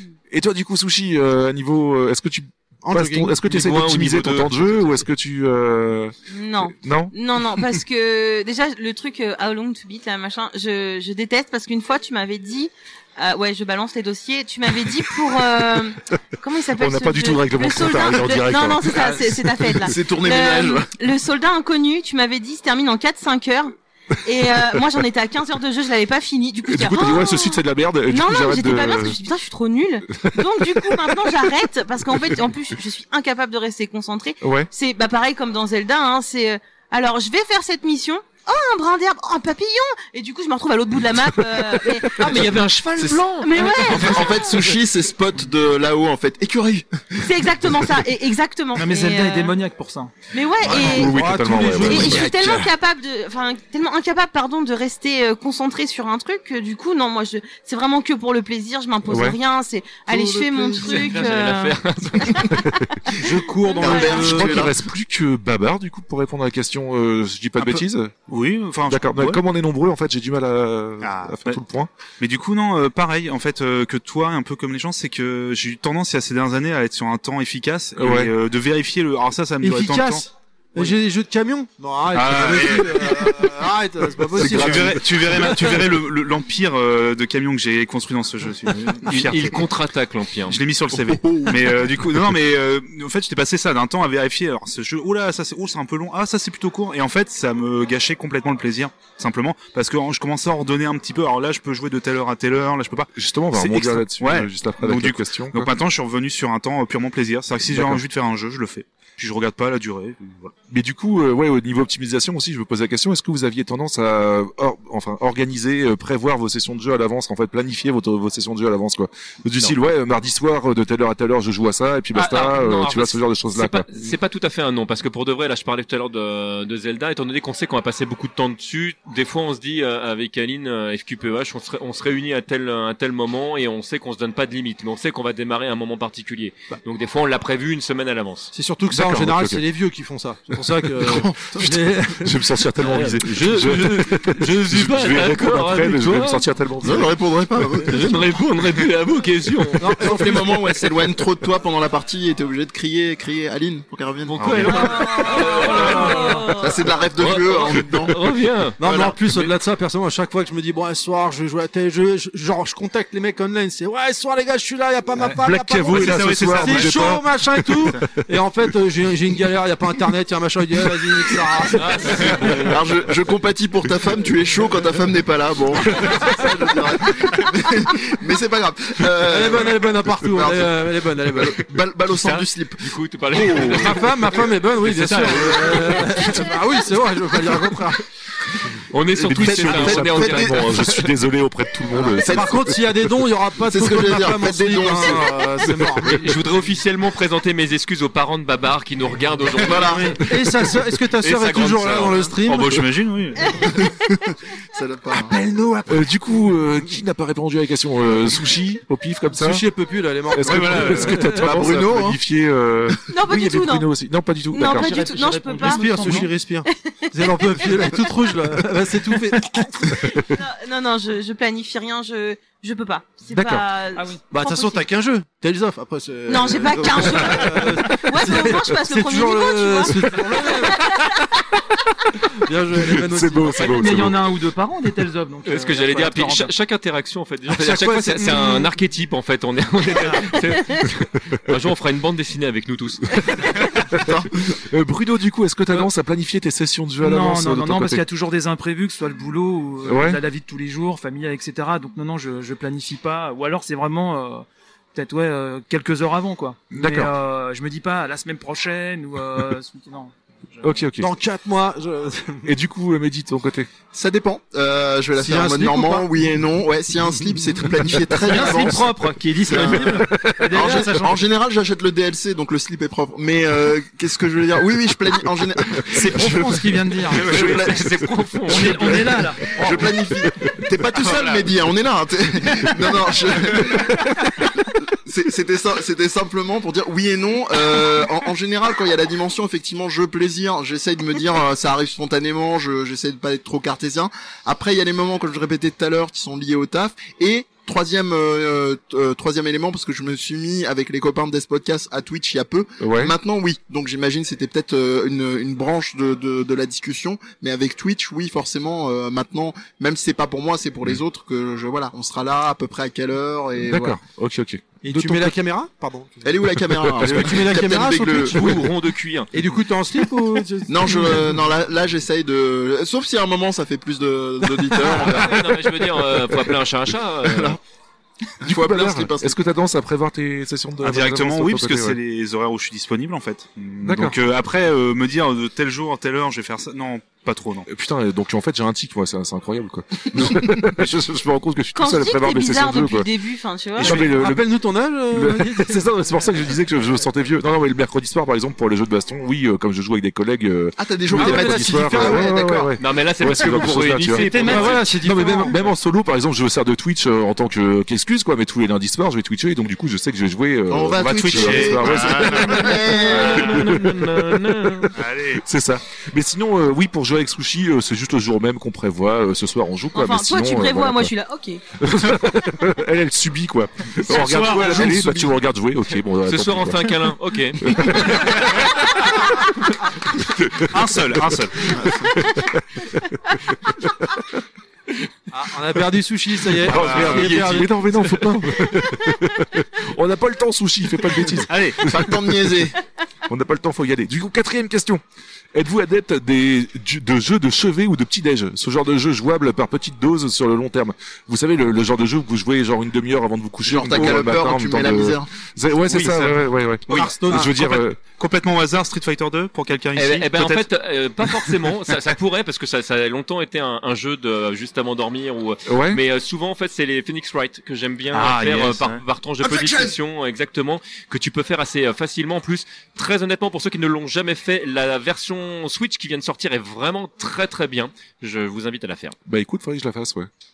Et toi, du coup, Sushi, euh, à niveau... euh, Est-ce que tu En passes jogging. ton- Est-ce que tu essaies Niveau un ou d'optimiser niveau ton deux temps de jeu ou est-ce que tu... euh, Non. Non Non, non, parce que déjà le truc euh, How Long to Beat, là, machin, je, je déteste parce qu'une fois tu m'avais dit, euh, ouais, je balance les dossiers, tu m'avais dit pour euh, comment il s'appelle On n'a ce pas du jeu tout le réglementaire, soldat- t'arrives en le- direct, Non, hein. non, c'est ça, c'est c'est ta fête là. C'est tourné ménage. Le, le soldat inconnu, tu m'avais dit, se termine en 4-5 heures. Et euh, moi j'en étais à 15 heures de jeu, je l'avais pas fini. Du coup, Et je du coup, t'as dit, oh ouais, ce site, c'est de la merde. et du non, coup, non, j'arrête j'étais de- pas bien parce que je me suis dit, putain, je suis trop nulle. Donc, du coup, maintenant, j'arrête parce qu'en fait, en plus, je suis incapable de rester concentrée. Ouais. C'est, bah, pareil comme dans Zelda, hein, c'est, euh, alors, je vais faire cette mission. Oh, un brin d'herbe. Oh, un papillon. Et du coup, je me retrouve à l'autre bout de la map. euh, mais- Ah, mais il y avait un cheval C'est- blanc! mais ouais, En fait, en fait, sushi, c'est spot de là-haut, en fait. Écureuil. c'est exactement ça. Et exactement. Non, mais Zelda Et, est euh, démoniaque pour ça. Mais ouais, et, Oui, oui, Ah, totalement, tous les ouais, jours. ouais, Et, et ouais. je suis tellement capable de, enfin, tellement incapable, pardon, de rester euh, concentré sur un truc que du coup, non, moi, je, c'est vraiment que pour le plaisir. Je m'impose Ouais. rien. C'est, allez, Pour je le fais mon plaisir. truc. J'allais la euh, faire. Je cours dans le Ouais. jeu. Je crois Tu es qu'il là. reste plus que Babar, du coup, pour répondre à la question, euh, je dis pas de Un peu. bêtises. Oui, enfin. je- D'accord, mais ouais. comme on est nombreux, en fait, j'ai du mal à, Ah, à faire ouais. tout le point. Mais du coup, non, euh, pareil, en fait, euh, que toi, un peu comme les gens, c'est que j'ai eu tendance, il y a ces dernières années, à être sur un temps efficace et Ouais. euh, de vérifier le. Alors ça, ça me durait tant de temps. Efficace. Et J'ai des jeux de camion. Non, arrête. Ah, c'est pas possible, euh, arrête, c'est pas Tu possible. verrais, tu verrais, ma- tu verrais le- le- l'empire euh, de camion que j'ai construit dans ce jeu. c'est une- une Il, fierté. il contre-attaque l'Empire. Je l'ai mis sur le CV. Oh, mais euh, du coup, non, mais euh, en fait, j'étais passé ça d'un temps à vérifier. Alors ce jeu, oh là, ça c'est, oh c'est un peu long. Ah, ça c'est plutôt court. Et en fait, ça me gâchait complètement le plaisir, simplement parce que je commençais à ordonner un petit peu. Alors là, je peux jouer de telle heure à telle heure. Là, je peux pas. Justement, on va C'est rebondir extra- là-dessus, Ouais. euh, juste après Donc, avec du la coup- question. quoi. Donc maintenant, je suis revenu sur un temps euh, purement plaisir. C'est-à-dire que si j'ai D'accord. envie de faire un jeu, je le fais. Puis je regarde pas la durée. puis voilà. Mais du coup, euh, ouais, au niveau optimisation aussi, je me posais la question, est-ce que vous aviez tendance à, or- enfin, organiser, euh, prévoir vos sessions de jeu à l'avance, en fait, planifier votre, vos sessions de jeu à l'avance, quoi. Du style, ouais, euh, mardi soir, euh, de telle heure à telle heure, je joue à ça, et puis Ah, basta, ah, euh, non, tu alors, vois, ce genre de choses-là, C'est quoi. pas, c'est pas tout à fait un nom parce que pour de vrai, là, je parlais tout à l'heure de, de Zelda. Étant donné qu'on sait qu'on va passer beaucoup de temps dessus, des fois, on se dit euh, avec Aline euh, FQPEH, on se, ré- on se réunit à tel à tel moment et on sait qu'on se donne pas de limite, mais on sait qu'on va démarrer à un moment particulier. Donc des fois, on l'a prévu une semaine à l'avance. C'est surtout que ça, en D'accord, général, ok, ok. c'est les vieux qui font ça. C'est pour ça que. Mais- Je vais me sentir tellement visé. Je, je je- je vais répondre après, mais je vais me sentir tellement visé. Non, je répondrai pas. Je ne répondrai plus à vos questions. Non, mais en Sauf fait, les moments où elle s'éloigne trop de toi pendant la partie et t'es obligé de crier, crier Aline pour qu'elle revienne. Pourquoi elle Oh. Ça, c'est de la rêve de vieux, hein, on est dedans. Reviens. Non, mais Voilà. en plus, au-delà de ça, personnellement, à chaque fois que je me dis, bon, ce soir, je vais jouer à tel jeu, je- genre, je contacte les mecs online, c'est, ouais, ce soir, les gars, je suis là, y a pas ma femme, y a Black pas Cavo mon- est là ce c'est ça, c'est soir, ça. c'est bougez chaud, pas. machin et tout. Et en fait, euh, j'ai j'ai une galère, y a pas internet, y a un machin, je dis, eh, vas-y, nique ça. Alors, je, je compatis pour ta femme, tu es chaud quand ta femme n'est pas là, bon. Ça, je dirais. mais mais c'est pas grave. Euh, Elle est bonne, elle est bonne, à partout, elle est, euh, elle est bonne, elle est bonne. balle, balle au centre Ça. du slip. Du coup, tu parlais. Oh. Ma femme, ma femme est bonne, oui, bien C'est sûr. ça, Euh, Ah oui, c'est vrai, je veux pas dire le contraire. On est sur Mais Twitch, faites- c'est ça, faites- on est en faites des- direct. Bon, Oh, je suis désolé auprès de tout le monde. Faites- Par contre, s'il y a des dons, il y aura pas de C'est ce que photo de j'allais ma dire, femme en faites des slip, dons hein, aussi. euh, c'est mort. Je voudrais officiellement présenter mes excuses aux parents de Babar qui nous regardent aujourd'hui. Voilà. Et sa sœur, est-ce que ta sœur sa est toujours grande là sœur. dans le stream Oh, bah, j'imagine, oui. Ça doit pas. hein. Appelle-nous après. Euh, du coup, euh, qui n'a pas répondu à la question euh, Sushi, au pif, comme ça Sushi, elle peut plus, là, elle est morte. Est-ce que Ouais, voilà, est-ce que t'as tendance Bruno, à hein. modifier euh... Non, pas Oui, il y du avait tout, non. Bruno aussi. Non, pas du tout. Non, D'accord. pas du J'ai tout. rép- Non, j'ai je peux répondu. pas. Respire, Sushi, Non. respire. Vous allez en peu elle est toute rouge, là. Elle va s'étouffer. Non, non, je, je planifie rien, je, je peux pas. C'est D'accord. pas. Ah oui. Bah, de toute façon, t'as qu'un jeu. Tales of, après, c'est... Non, j'ai pas qu'un jeu. Ouais, mais au moins, je passe le C'est premier toujours niveau, tu vois. le... C'est toujours le même. Bien joué, les C'est beau, c'est beau. Mais c'est il y beau. en a un ou deux par an des Tales of. Donc, Euh, ce que j'allais dire, puis Apparemment. cha- chaque interaction en fait, déjà, À à chaque, fois, c'est c'est un archétype en fait. On est, on est- c'est- un jour on fera une bande dessinée avec nous tous. Euh, Bruno, du coup, est-ce que t'as tendance à planifier tes sessions de jeu à Non, l'avance non, euh, de non, ton non, parce qu'il côté y a toujours des imprévus, que ce soit le boulot, ou, euh, Ouais. la, la vie de tous les jours, familiale, etc. Donc non, non, je, je planifie pas. Ou alors c'est vraiment euh, peut-être ouais euh, quelques heures avant quoi. Mais D'accord. euh, je me dis pas la semaine prochaine ou euh, ce- non. Je- Ok, ok. Dans 4 mois, je... Et du coup, euh, Mehdi, de ton côté Ça dépend. Euh, je vais la S'il y faire a en un mode slip ou pas normand, oui et non. Ouais, s'il y a un slip, c'est très planifié très bien. un slip hein, propre qui est euh, disponible. Et En, Ah, déjà, gé- ça change. en général, j'achète le DLC, donc le slip est propre. Mais euh, qu'est-ce que je veux dire Oui, oui, je planifie. En général, C'est profond ce qu'il vient de dire. je, pla- C'est profond. On hein. est, on est là là. je planifie. T'es pas tout seul, Mehdi. hein, on est là. hein, t'es- non, non. Je... C'est- C'était ça. C'était simplement pour dire oui et non. Euh, en, en général, quand il y a la dimension effectivement jeu plaisir, j'essaye de me dire euh, ça arrive spontanément. Je, j'essaye de pas être trop cartésien. Après, il y a les moments que je répétais tout à l'heure qui sont liés au taf et Troisième euh, t- euh, troisième élément parce que je me suis mis avec les copains de Death Podcast à Twitch il y a peu Ouais. Maintenant, oui. Donc, j'imagine c'était peut-être euh, une, une branche de, de, de la discussion, mais avec Twitch, oui, forcément. euh, maintenant, même si c'est pas pour moi, c'est pour les autres que je voilà, on sera là à peu près à quelle heure et voilà. D'accord. Ok, ok. Et De tu ton mets la caméra Pardon. Elle est où la caméra hein Parce que tu mets la Captain caméra sur Beagle. Twitch. Ou rond de hein. cuir. Et du coup, t'es en slip ou... Non, je euh, non là, là j'essaye de. Sauf si à un moment ça fait plus de- d'auditeurs. on verra. Ah ouais, non, mais je veux dire, euh, faut appeler un chat un chat. euh, Du Faut coup, appeler un Babar, slip, un slip. est-ce que t'as tendance à prévoir tes sessions de Indirectement, de- oui, de- parce de- que de- c'est ouais. les horaires où je suis disponible en fait. D'accord. Donc euh, après, euh, me dire euh, tel jour, telle heure, je vais faire ça. Non, pas trop, non. Euh, Putain, euh, donc en fait j'ai un tic, moi, c'est c'est incroyable quoi. je, je- je me rends compte que je suis tout Quand je seul à dis que prévoir t'es mes sessions bizarre de jeu depuis quoi. le début, enfin, tu vois. Non, mais le- le- Rappelle-nous ton âge, euh, Le- Mehdi. c'est ça, c'est pour ça que je disais que je, je me sentais vieux. Non, non, mais le mercredi soir, par exemple, pour les jeux de baston, oui, euh, comme je joue avec des collègues, euh, Ah, t'as des le jours Ah ouais, thématiques. là, mercredi soir, c'est différent, euh, ouais, d'accord. Non, mais là, c'est Ouais, parce c'est que vous autre chose, vous là, tu réunissez. vois. Ah, C'est pour- thématique. voilà, c'est Non, mais même, différent. même en solo, par exemple, je me sers de Twitch euh, en tant que qu'excuse, quoi. Mais tous les lundis soirs, je vais twitcher, donc du coup, je sais que je vais jouer. euh, On va twitcher twitcher. Ah, le lundi soir, ouais, c'est- Allez. c'est ça. Mais sinon, euh, oui, pour jouer avec Sushi, euh, c'est juste le jour même qu'on prévoit. euh, ce soir, on joue, quoi. Enfin, mais toi, sinon, tu euh, voilà, prévois, quoi. moi, je suis là. Ok. Elle, elle subit, quoi. on regarde soir, quoi à la je télé Bah, subis. tu me regardes jouer, ok. Bon, euh, Ce tant soir, pis, on quoi. fait un câlin. Ok. Un seul, un seul. Ah, on a perdu Sushi, ça y est. Ah, bah, merde, Il est Yeti. perdu. mais non, mais non, faut pas. on n'a pas le temps, Sushi, fais pas de bêtises. Allez. Pas le temps de niaiser. On n'a pas le temps, faut y aller. Du coup, quatrième question. Êtes-vous adepte des, du- de jeux de chevet ou de petit-déj Ce genre de jeu jouable par petite dose sur le long terme. Vous savez, le, le genre de jeu que vous jouez genre une demi-heure avant de vous coucher. Genre une t'as demi-heure qu'à le le peur, matin, tu le temps mets la de- misère. C'est- Ouais, c'est Oui, ça, ça. ouais, ouais, ouais. Oui. Hearthstone. Je veux dire, en fait, euh, Complètement au hasard, Street Fighter 2 pour quelqu'un ici. Eh ben en peut-être. fait, euh, pas forcément. ça, ça pourrait parce que ça, ça a longtemps été un, un jeu de euh, juste avant dormir ou. euh, ouais. Mais euh, souvent en fait, c'est les Phoenix Wright que j'aime bien Ah, faire yes, euh, par, hein. par tranche de petite session, euh, exactement, que tu peux faire assez euh, facilement. En plus, très honnêtement, pour ceux qui ne l'ont jamais fait, la version Switch qui vient de sortir est vraiment très très bien. Je vous invite à la faire. Bah écoute, faudrait que je la fasse, ouais.